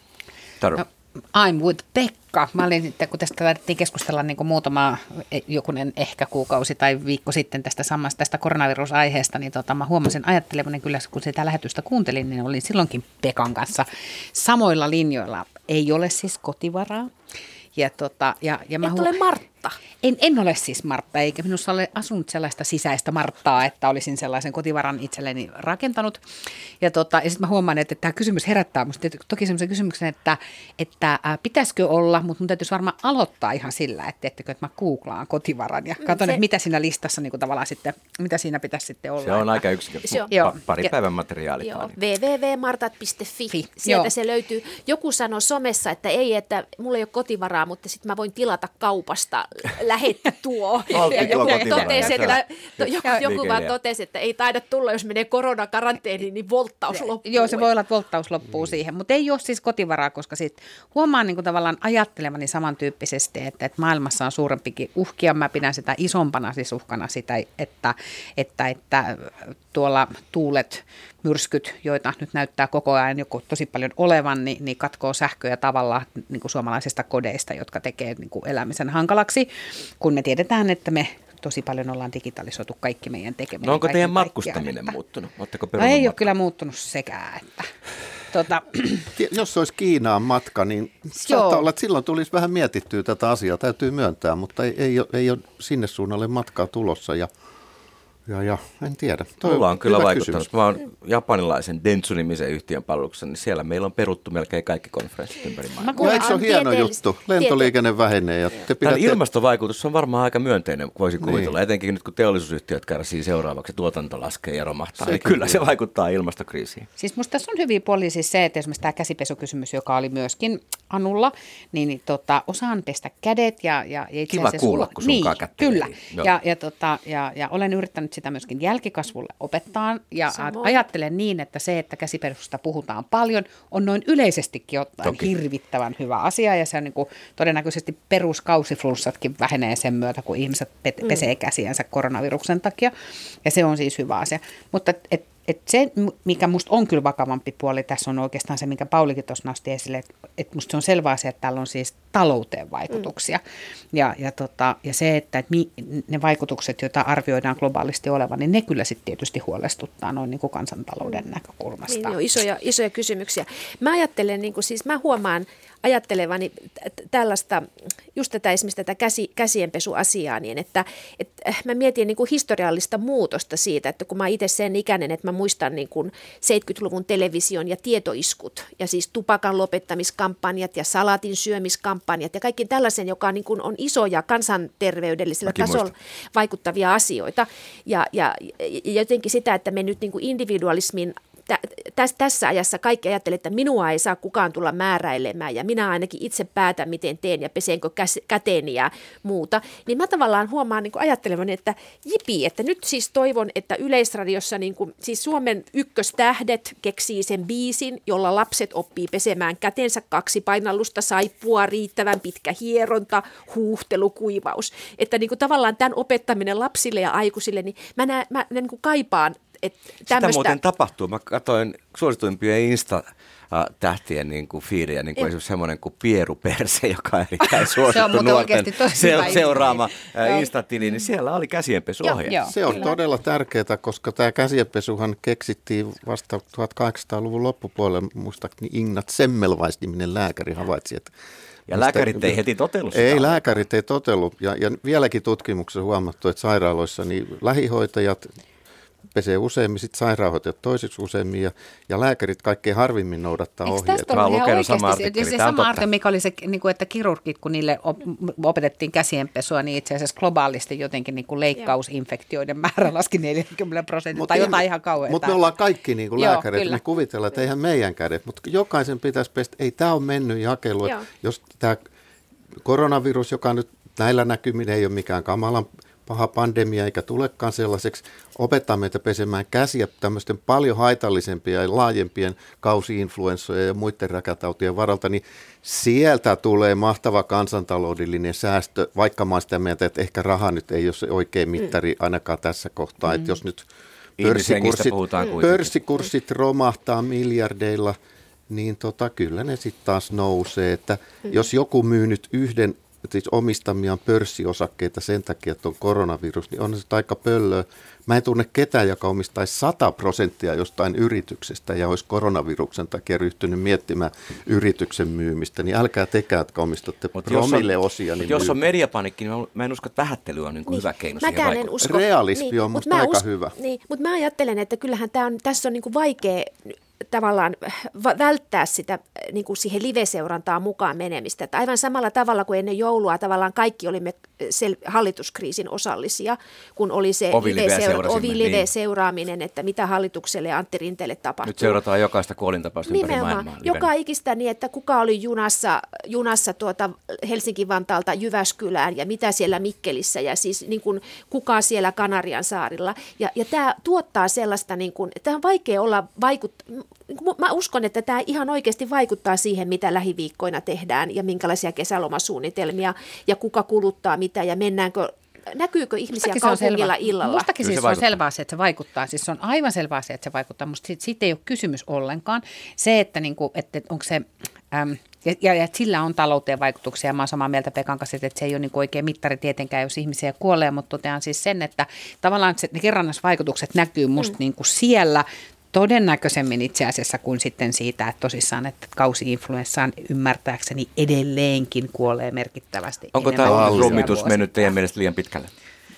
Taru. No, I'm with Pekka. Mä olin sitten, kun tästä lähdettiin keskustella niin kuin muutama e, jokunen ehkä kuukausi tai viikko sitten tästä samasta tästä koronavirusaiheesta, niin tota, mä huomasin ajattelevani kyllä, kun sitä lähetystä kuuntelin, niin olin silloinkin Pekan kanssa samoilla linjoilla. Ei ole siis kotivaraa. Ja, tota, ja, ja mä Et ole Martta. En, en ole siis Martta, eikä minussa ole asunut sellaista sisäistä Marttaa, että olisin sellaisen kotivaran itselleni rakentanut. Ja, tota, ja sitten mä huomaan, että tämä kysymys herättää minusta toki sellaisen kysymyksen, että, että ää, pitäisikö olla, mutta mun täytyisi varmaan aloittaa ihan sillä, että, että, että mä googlaan kotivaran ja katson, se, että mitä siinä listassa niin kuin tavallaan sitten, mitä siinä pitäisi sitten olla. Se on että, aika yksinkertainen. Joo. Pari päivän materiaalia. Joo, www.martat.fi. Fi, Sieltä joo. se löytyy. Joku sanoi somessa, että ei, että mulla ei ole kotivaraa, mutta sitten mä voin tilata kaupasta lähetti tuo. Ja joku, totesi, että, on- joku, Joo. joku vaan totesi, että ei taida tulla, jos menee koronakaranteeniin, niin volttaus loppuu. Joo, se voi olla, että volttaus loppuu siihen, mutta ei ole siis kotivaraa, koska sit huomaan niin kuin tavallaan ajattelevani samantyyppisesti, että, että maailmassa on suurempikin uhkia. Mä pidän sitä isompana siis uhkana sitä, että, että, että tuolla tuulet, myrskyt, joita nyt näyttää koko ajan joku tosi paljon olevan, niin, niin katkoo sähköä tavallaan niin kuin suomalaisista kodeista, jotka tekee niin kuin elämisen hankalaksi, kun me tiedetään, että me tosi paljon ollaan digitalisoitu kaikki meidän tekeminen. No onko teidän matkustaminen että- muuttunut? Oletteko No ei ole matkaa? kyllä muuttunut sekään. Että, tota, Ki- Jos olisi Kiinaan matka, niin saattaa olla, että silloin tulisi vähän mietittyä tätä asiaa, täytyy myöntää, mutta ei, ei, ole, ei ole sinne suunnalle matkaa tulossa ja, ja, ja en tiedä. Toi Mulla on kyllä vaikuttanut. kysymys. Mä oon japanilaisen Dentsu-nimisen yhtiön palveluksessa, niin siellä meillä on peruttu melkein kaikki konferenssit ympäri maailmaa. No, kuulen, eikö se ole on hieno juttu? Lentoliikenne vähenee ja te Tämän pidätte... ilmastovaikutus on varmaan aika myönteinen, voisi Niin. kuvitella. Etenkin nyt kun teollisuusyhtiöt kärsii seuraavaksi, tuotanto laskee ja romahtaa. Sekin niin kyllä se vaikuttaa ilmastokriisiin. Siis musta tässä on hyvin puoli siis se, että esimerkiksi tämä käsipesukysymys, joka oli myöskin Anulla, niin, niin tota, osaan pestä kädet ja, ja ja itse Kiva asiassa kuulla, ulo- kun niin, kättelee. Kyllä, Joo. ja, ja, tota, ja, ja olen yrittänyt sitä myöskin jälkikasvulle opettaa ja Samoin. ajattelen niin, että se, että käsipesusta puhutaan paljon, on noin yleisestikin ottaen Toki. hirvittävän hyvä asia ja se on niin kuin, todennäköisesti peruskausiflunssatkin vähenee sen myötä, kun ihmiset pe- pesee käsiänsä koronaviruksen takia ja se on siis hyvä asia. Mutta et, et, et se, mikä musta on kyllä vakavampi puoli tässä on oikeastaan se, minkä Paulikin tuossa nosti esille, että et musta se on selvä asia, että täällä on siis talouteen vaikutuksia. Mm. Ja, ja, tota, ja se, että, että mi, ne vaikutukset, joita arvioidaan globaalisti olevan, niin ne kyllä sitten tietysti huolestuttaa noin niin kuin kansantalouden näkökulmasta. Niin, on isoja, isoja kysymyksiä. Mä ajattelen, niin kuin, siis mä huomaan ajattelevani tällaista, just tätä esimerkiksi tätä käsi, käsienpesuasiaa, niin että, että äh, mä mietin niin kuin historiallista muutosta siitä, että kun mä itse sen ikäinen, että mä muistan niin kuin 70-luvun television ja tietoiskut ja siis tupakan lopettamiskampanjat ja salatin syömiskampanjat ja kaikki tällaisen, joka on, niin kuin on isoja kansanterveydellisellä Mäkin tasolla muistan. vaikuttavia asioita ja, ja, ja jotenkin sitä, että me nyt niin kuin individualismin tässä, tässä ajassa kaikki ajattelee, että minua ei saa kukaan tulla määräilemään ja minä ainakin itse päätän, miten teen ja pesenkö käteeni ja muuta. Niin mä tavallaan huomaan niin ajattelevani, että jipi, että nyt siis toivon, että Yleisradiossa niin kuin, siis Suomen ykköstähdet keksii sen biisin, jolla lapset oppii pesemään kätensä kaksi painallusta, saippua, riittävän pitkä hieronta, huuhtelu, kuivaus. Että niin kuin tavallaan tämän opettaminen lapsille ja aikuisille, niin mä, näen, mä, mä niin kuin kaipaan et tämmöstä... Sitä muuten tapahtuu. Mä katsoin suosituimpia Insta tähtien niin kuin fiiriä, niin kuin esimerkiksi semmoinen kuin Pieru Perse, joka on erittäin suosittu nuorten se, seuraama Instatili, niin siellä oli käsienpesuohje. Joo, se on kyllä. todella tärkeää, koska tämä käsienpesuhan keksittiin vasta 1800-luvun loppupuolella, muistaakseni Ignat Semmelweis-niminen lääkäri havaitsi, että ja lääkärit ei heti totellut sitä. Ei, lääkärit ei totellut. Ja, ja vieläkin tutkimuksessa huomattu, että sairaaloissa niin lähihoitajat, pesee useimmin, sitten sairaanhoitajat toiseksi useimmin ja, ja lääkärit kaikkein harvimmin noudattaa Eikö ohjeita. Tästä on ihan sama artikkeli. Se sama artikkeli, mikä oli se, niin kuin, että kirurgit, kun niille opetettiin käsienpesua, niin itse asiassa globaalisti jotenkin niin kuin leikkausinfektioiden määrä laski 40 prosenttia tai jotain ihan kauheaa. Mutta me ollaan kaikki niin kuin lääkärit, me kuvitellaan, että eihän meidän kädet, mutta jokaisen pitäisi pestä, ei tämä ole mennyt jakelu, jos tämä koronavirus, joka nyt näillä näkymin ei ole mikään kamalan paha pandemia eikä tulekaan sellaiseksi, opettaa meitä pesemään käsiä tämmöisten paljon haitallisempia ja laajempien kausiinfluenssoja ja muiden räkätautien varalta, niin sieltä tulee mahtava kansantaloudellinen säästö, vaikka mä sitä mieltä, että ehkä raha nyt ei ole se oikein mittari ainakaan tässä kohtaa, mm. että jos nyt pörssikurssit, pörssikurssit romahtaa miljardeilla, niin tota, kyllä ne sitten taas nousee, että mm. jos joku myy nyt yhden siis omistamiaan pörssiosakkeita sen takia, että on koronavirus, niin on se aika pöllöä. Mä en tunne ketään, joka omistaisi 100 prosenttia jostain yrityksestä ja olisi koronaviruksen takia ryhtynyt miettimään yrityksen myymistä, niin älkää tekään, jotka omistatte Mut promille osia. Niin jos on mediapanikki, niin mä en usko, että vähättely on niin kuin niin, hyvä keino siihen en usko. Realismi niin, on musta aika us- hyvä. Niin, mutta mä ajattelen, että kyllähän tää on, tässä on niin kuin vaikea tavallaan välttää sitä niin kuin siihen live-seurantaan mukaan menemistä. Että aivan samalla tavalla kuin ennen joulua tavallaan kaikki olimme sel- hallituskriisin osallisia, kun oli se ovi-live-seuraaminen, niin. että mitä hallitukselle ja Antti Rinteelle tapahtui. Nyt seurataan jokaista kuolintapausta ympäri maailmaa. Joka ikistä niin, että kuka oli junassa, junassa tuota Helsinki-Vantaalta Jyväskylään ja mitä siellä Mikkelissä ja siis niin kuin, kuka siellä Kanarian saarilla. Ja, ja tämä tuottaa sellaista, niin kuin, tämä on vaikea olla vaikut, mä uskon, että tämä ihan oikeasti vaikuttaa siihen, mitä lähiviikkoina tehdään ja minkälaisia kesälomasuunnitelmia ja kuka kuluttaa mitä ja mennäänkö näkyykö ihmisiä Mustakin kaupungilla illalla? Mustakin siis se on selvä asia, että se vaikuttaa. Siis se on aivan selvä asia, että se vaikuttaa. Mutta siitä, siitä ei ole kysymys ollenkaan. Se, että, niinku, että onko se... Äm, ja, ja, ja sillä on talouteen vaikutuksia. Mä oon samaa mieltä Pekan kanssa, että se ei ole niin oikein mittari tietenkään, jos ihmisiä kuolee, mutta totean siis sen, että tavallaan se, ne kerrannasvaikutukset näkyy musta mm. niin kuin siellä todennäköisemmin itse asiassa kuin sitten siitä, että tosissaan, että kausi-influenssaan ymmärtääkseni edelleenkin kuolee merkittävästi. Onko tämä rummitus mennyt teidän mielestä liian pitkälle?